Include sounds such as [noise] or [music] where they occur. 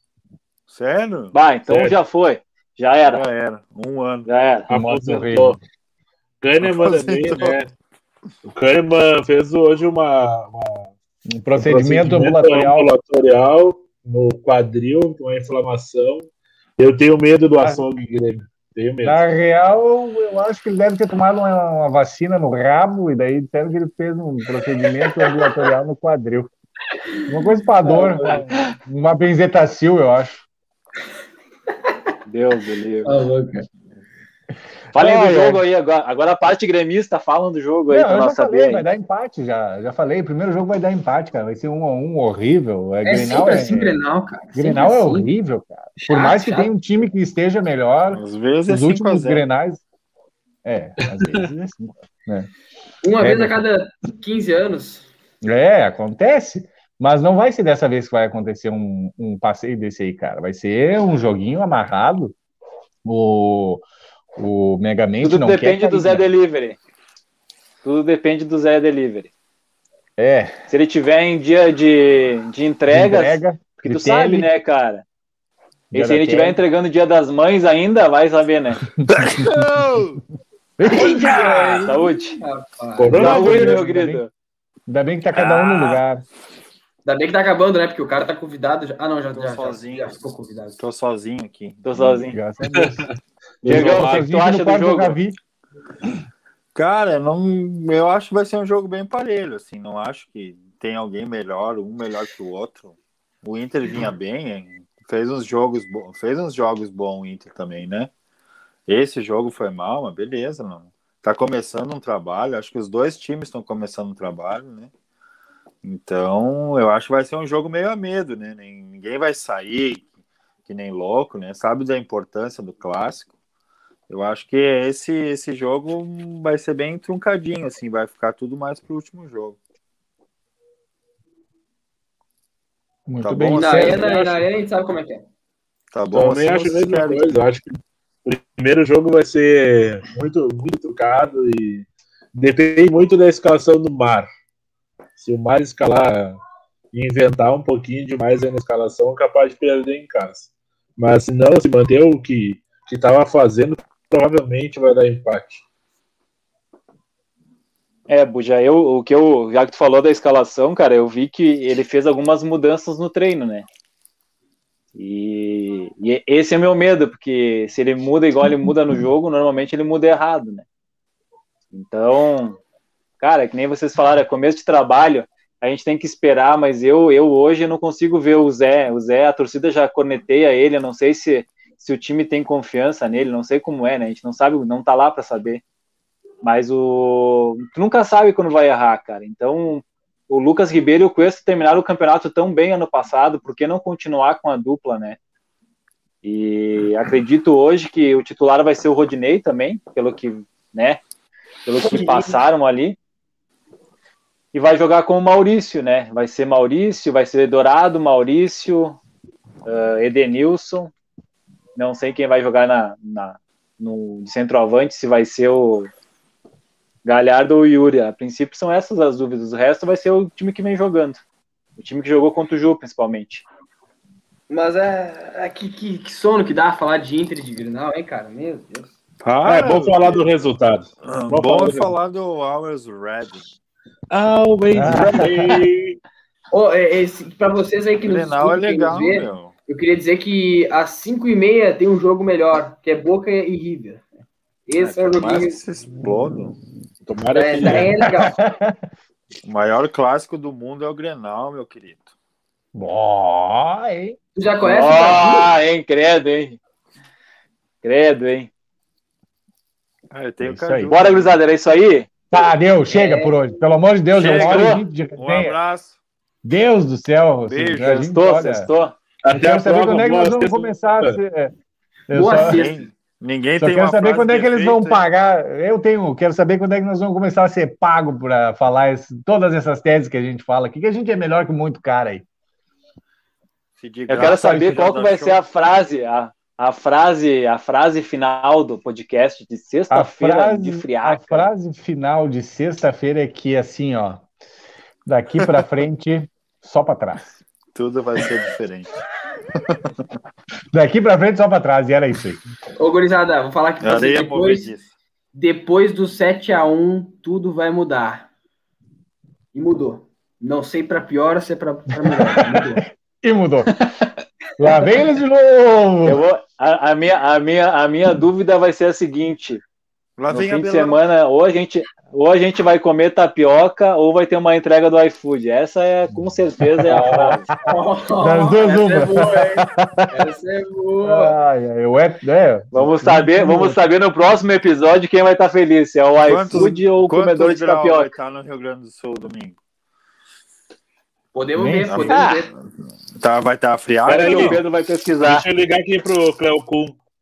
Sério? Bah, então Sério. já foi. Já era, Já era. Um ano. já era. Aposentou. Kahneman também, Aposentou. né? O Kahneman fez hoje uma, uma Um procedimento ambulatorial. ambulatorial no quadril, com a inflamação. Eu tenho medo do açougue Grêmio. Tenho medo. Na real, eu acho que ele deve ter tomado uma, uma vacina no rabo e daí disseram que ele fez um procedimento ambulatorial no quadril. Uma coisa pra dor, uma benzetacil, eu acho. Deus do livro. Tá louco, cara. Falem do Ai, jogo aí agora. Agora a parte gremista falam do jogo aí Não, pra eu já nós falei, saber. vai aí. dar empate já. Já falei, o primeiro jogo vai dar empate, cara. Vai ser um a um horrível. É, É Grenal, sempre é, assim, Grenal, cara. Sempre Grenal é assim. horrível, cara. Por Chato, mais que chato. tenha um time que esteja melhor, Às vezes é os 5 a últimos 0. Grenais. É, às vezes é assim. Uma né? É, vez a meu. cada 15 anos. É, acontece. Mas não vai ser dessa vez que vai acontecer um, um passeio desse aí, cara. Vai ser um joguinho amarrado. O, o Megamente Tudo não é depende quer do Zé carinho. Delivery. Tudo depende do Zé Delivery. É, Se ele tiver em dia de, de entregas, entrega, porque tu de sabe, tele, né, cara? dia E se da ele tele. estiver entregando dia das mães ainda, vai saber, né? Eita! Saúde. Rapaz. Saúde, meu ainda querido. Ainda bem que tá cada um Ah, no lugar. Ainda bem que tá acabando, né? Porque o cara tá convidado. já- Ah, não, já, Tô já, já- sozinho. já ficou convidado. Tô sozinho aqui. Tô sozinho. Graças a Deus. Diegão, Eu o que que sozinho tu aqui no acha do quarto eu jogo? já vi. Cara, não, eu acho que vai ser um jogo bem parelho, assim, não acho que tem alguém melhor, um melhor que o outro. O Inter vinha bem, hein? fez uns jogos, bo- fez uns jogos bons o Inter também, né? Esse jogo foi mal, mas beleza, não. Tá começando um trabalho, acho que os dois times estão começando um trabalho, né? Então, eu acho que vai ser um jogo meio a medo, né? Nem- Ninguém vai sair que nem louco, né? Sabe da importância do clássico. Eu acho que esse, esse jogo vai ser bem truncadinho, assim, vai ficar tudo mais pro último jogo. Muito Tá bem. bom, Na certo. arena, na arena a gente sabe como é que é. Tá bom? Assim, Também acho a vocês mesma querem- coisa. eu Acho que o primeiro jogo vai ser muito, muito trucado e depende muito da escalação do Mar. Se o Mar escalar e inventar um pouquinho demais aí na escalação, é capaz de perder em casa. Mas se não, se manter o que que estava fazendo, provavelmente vai dar empate. É, Buja, eu, o que eu, já que tu falou da escalação, cara, eu vi que ele fez algumas mudanças no treino, né? E, e esse é meu medo, porque se ele muda igual ele muda no jogo, normalmente ele muda errado, né? Então, cara, que nem vocês falaram, é começo de trabalho, a gente tem que esperar, mas eu, eu hoje não consigo ver o Zé. O Zé, a torcida já corneteia ele, eu não sei se, se o time tem confiança nele, não sei como é, né? A gente não sabe, não tá lá pra saber. Mas o. Tu nunca sabe quando vai errar, cara. Então, o Lucas Ribeiro e o Cuesta terminaram o campeonato tão bem ano passado, por que não continuar com a dupla, né? E acredito hoje que o titular vai ser o Rodinei também, pelo que, né? Pelo que passaram ali. E vai jogar com o Maurício, né? Vai ser Maurício, vai ser Dourado, Maurício, ah, Edenilson. Não sei quem vai jogar na, na- no de centroavante, se vai ser o Galhardo ou Yuri. A princípio são essas as dúvidas. O resto vai ser o time que vem jogando. O time que jogou contra o Ju, principalmente. Mas é. é que, que, que sono que dá falar de Inter e de Grinal, hein, cara? Meu Deus. Ah, Tá, Para, é bom falar do resultado. Ah, Vamos bom né? falar do- falar do Hours Red. Always Ô, é- esse- pra vocês aí que nos Grenal é escutam, que nos legal, vê, meu. eu queria dizer que às 5h30 tem um jogo melhor, que é Boca e River. Esse é, o por mais joguinho. que se explodam. Tomara É, que né? é legal. O maior clássico do mundo é o Grenal, meu querido. Bom, hein? Tu já conhece tá? o Davi? Ah, hein? Credo, hein? Credo, hein? Ah, eu tenho É isso aí. Caju. Bora, gurizada, era isso aí? Tá, deu, chega por hoje. Pelo amor de Deus, Chega. uma hora e vinte de Um resenha. abraço. Deus do céu. Beijo, a gente, Sextou, olha, sextou? Eu quero saber quando é que nós vamos boa sexta- começar. a ser- é. Eu Boa só, sexta. Ninguém, ninguém só tem quero uma saber frase quando é que eles vão perfeita, hein? pagar. Eu tenho, quero saber quando é que nós vamos começar a ser pago para falar esse- todas essas teses que a gente fala aqui, que a gente é melhor que muito cara aí. Se de Eu quero graça, isso saber já qual dá que vai show. ser a frase, a, a frase, a frase final do podcast de A sexta-feira frase, de a friaca. frase final de sexta-feira é que assim, ó, daqui para frente, só para trás. Tudo vai ser diferente. Daqui para frente, só para trás. E era isso aí. Ô, gurizada, vou falar que pra vocês Areia depois, movediça. depois do 7x1, tudo vai mudar. E mudou. Não sei pra pior ou se é pra, pra melhor. [laughs] Mudou. E mudou. Lá vem eles de novo. Eu vou, a, a minha, a, minha, a minha dúvida vai ser a seguinte: Lá No vem fim a de Bela semana, ou a, gente, ou a gente vai comer tapioca, ou vai ter uma entrega do iFood. Essa é, com certeza, é a [laughs] frase. Das Essa duas, uma. é boa, hein? Essa é boa. Ai, ai, eu é, é, Vamos saber, vamos saber no próximo episódio quem vai estar feliz, se é o Quantos- iFood ou o Quantos comedor de grau vai tapioca. estar no Rio Grande do Sul domingo? Podemos Nem ver, sabe. podemos Ah. ver. Tá, vai estar friado? Pera aí, não? O Pedro vai pesquisar. Deixa eu ligar aqui pro Cleo Kuhn.